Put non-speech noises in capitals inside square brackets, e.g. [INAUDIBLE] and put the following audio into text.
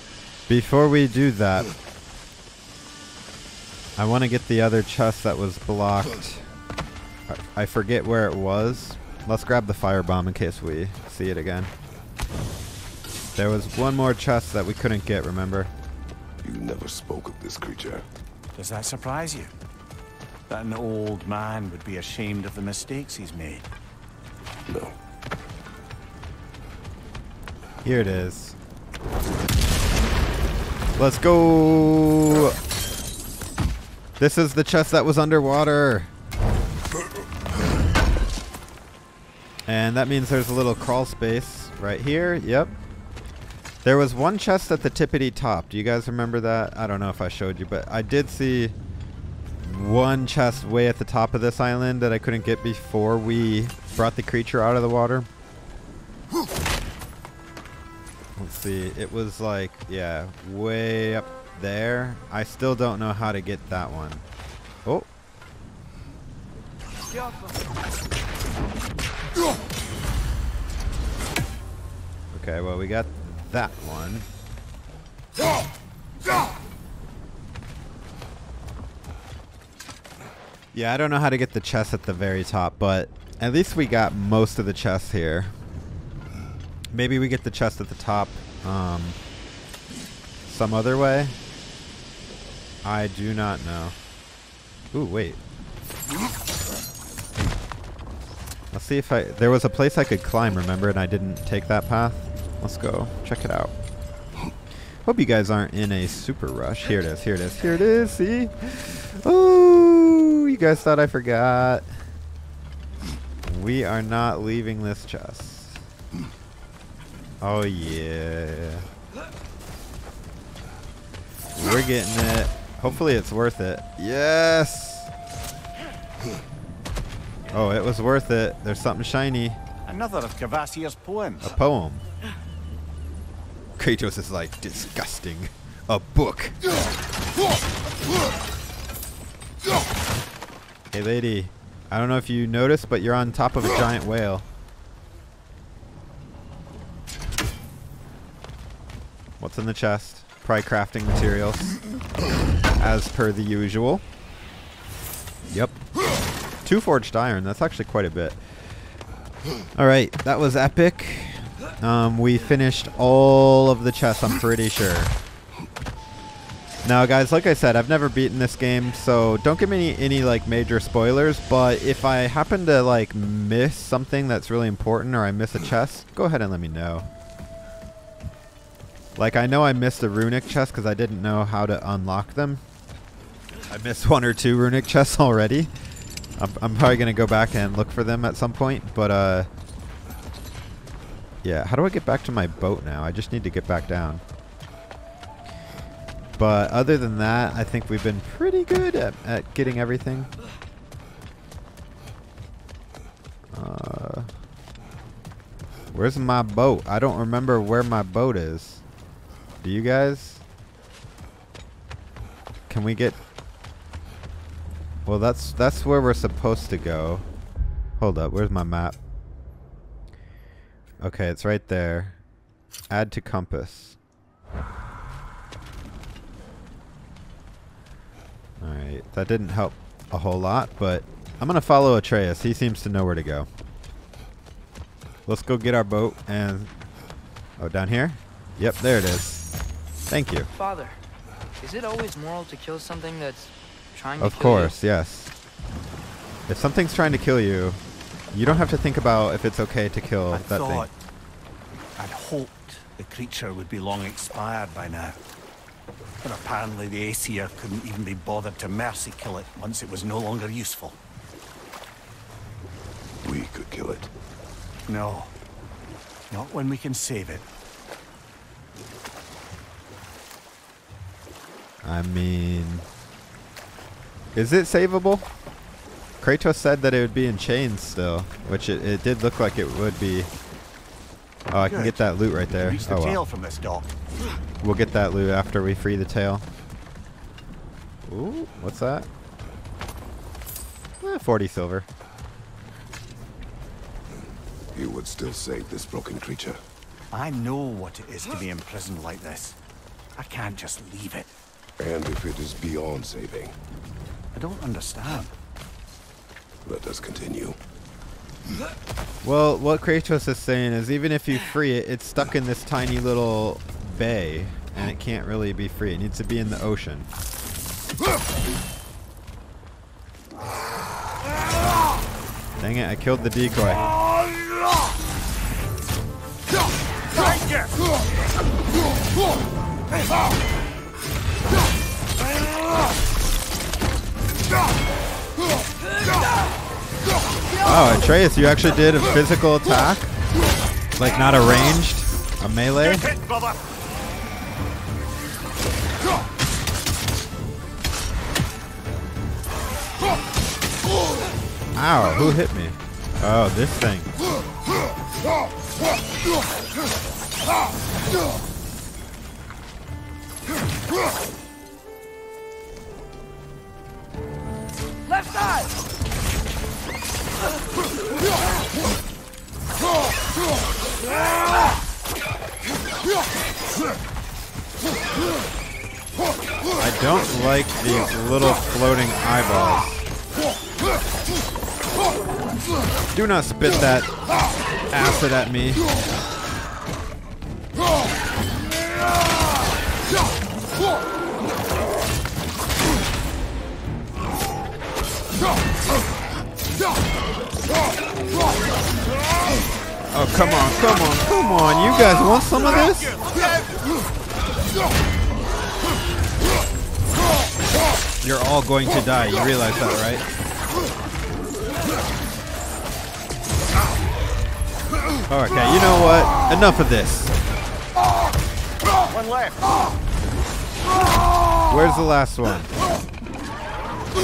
Before we do that, I want to get the other chest that was blocked. I, I forget where it was. Let's grab the firebomb in case we see it again. There was one more chest that we couldn't get, remember? You never spoke of this creature. Does that surprise you? That an old man would be ashamed of the mistakes he's made. No. Here it is. Let's go! This is the chest that was underwater. And that means there's a little crawl space right here. Yep. There was one chest at the tippity top. Do you guys remember that? I don't know if I showed you, but I did see one chest way at the top of this island that I couldn't get before we brought the creature out of the water. Let's see. It was like, yeah, way up there. I still don't know how to get that one. Oh. Okay, well, we got that one. Yeah, I don't know how to get the chest at the very top, but at least we got most of the chests here. Maybe we get the chest at the top um, some other way. I do not know. Ooh, wait. Let's see if I... There was a place I could climb, remember, and I didn't take that path. Let's go. Check it out. Hope you guys aren't in a super rush. Here it is. Here it is. Here it is. See? Oh, you guys thought I forgot. We are not leaving this chest. Oh, yeah. We're getting it. Hopefully it's worth it. Yes! Oh, it was worth it. There's something shiny. Another of Kvasir's poems. A poem. Kratos is like, disgusting. A book. Hey, lady. I don't know if you noticed, but you're on top of a giant whale. What's in the chest? Probably crafting materials. As per the usual. Yep. Two forged iron. That's actually quite a bit. Alright, that was epic. Um, we finished all of the chests, I'm pretty sure. Now, guys, like I said, I've never beaten this game, so don't give me any, any, like major spoilers. But if I happen to like miss something that's really important, or I miss a chest, go ahead and let me know. Like I know I missed the runic chest because I didn't know how to unlock them. I missed one or two runic [LAUGHS] chests already. I'm, I'm probably gonna go back and look for them at some point, but uh, yeah. How do I get back to my boat now? I just need to get back down. But other than that, I think we've been pretty good at, at getting everything. Uh, where's my boat? I don't remember where my boat is. Do you guys? Can we get... Well, that's that's where we're supposed to go. Hold up, where's my map? Okay, it's right there. Add to compass. Alright, that didn't help a whole lot, but I'm going to follow Atreus. He seems to know where to go. Let's go get our boat and... Oh, down here? Yep, there it is. Thank you. Father, is it always moral to kill something that's trying Of to kill course, yes. If something's trying to kill you, you don't have to think about if it's okay to kill I that thought, thing. I'd hoped The creature would be long expired by now. But apparently the Aesir couldn't even be bothered to mercy kill it once it was no longer useful. We could kill it. No. Not when we can save it. I mean, is it savable? Kratos said that it would be in chains still, which it, it did look like it would be. Oh, I can get that loot right there. The Oh, tail well. from this dock. We'll get that loot after we free the tail. Ooh, what's that? Eh, 40 silver. You would still save this broken creature. I know what it is to be imprisoned like this. I can't just leave it. And if it is beyond saving, I don't understand. Let us continue. Well, what Kratos is saying is even if you free it, it's stuck in this tiny little bay, and it can't really be free. It needs to be in the ocean. Dang it, I killed the decoy. Oh, Atreus, you actually did a physical attack? Like not a ranged? A melee? Hit! Ow, who hit me? Oh, this thing. Left side! I don't like these little floating eyeballs. Do not spit that acid at me. Oh, [LAUGHS] Oh, come on, come on, come on. You guys want some of this? You're all going to die. You realize that, right? Okay, you know what? Enough of this. One left. Where's the last one?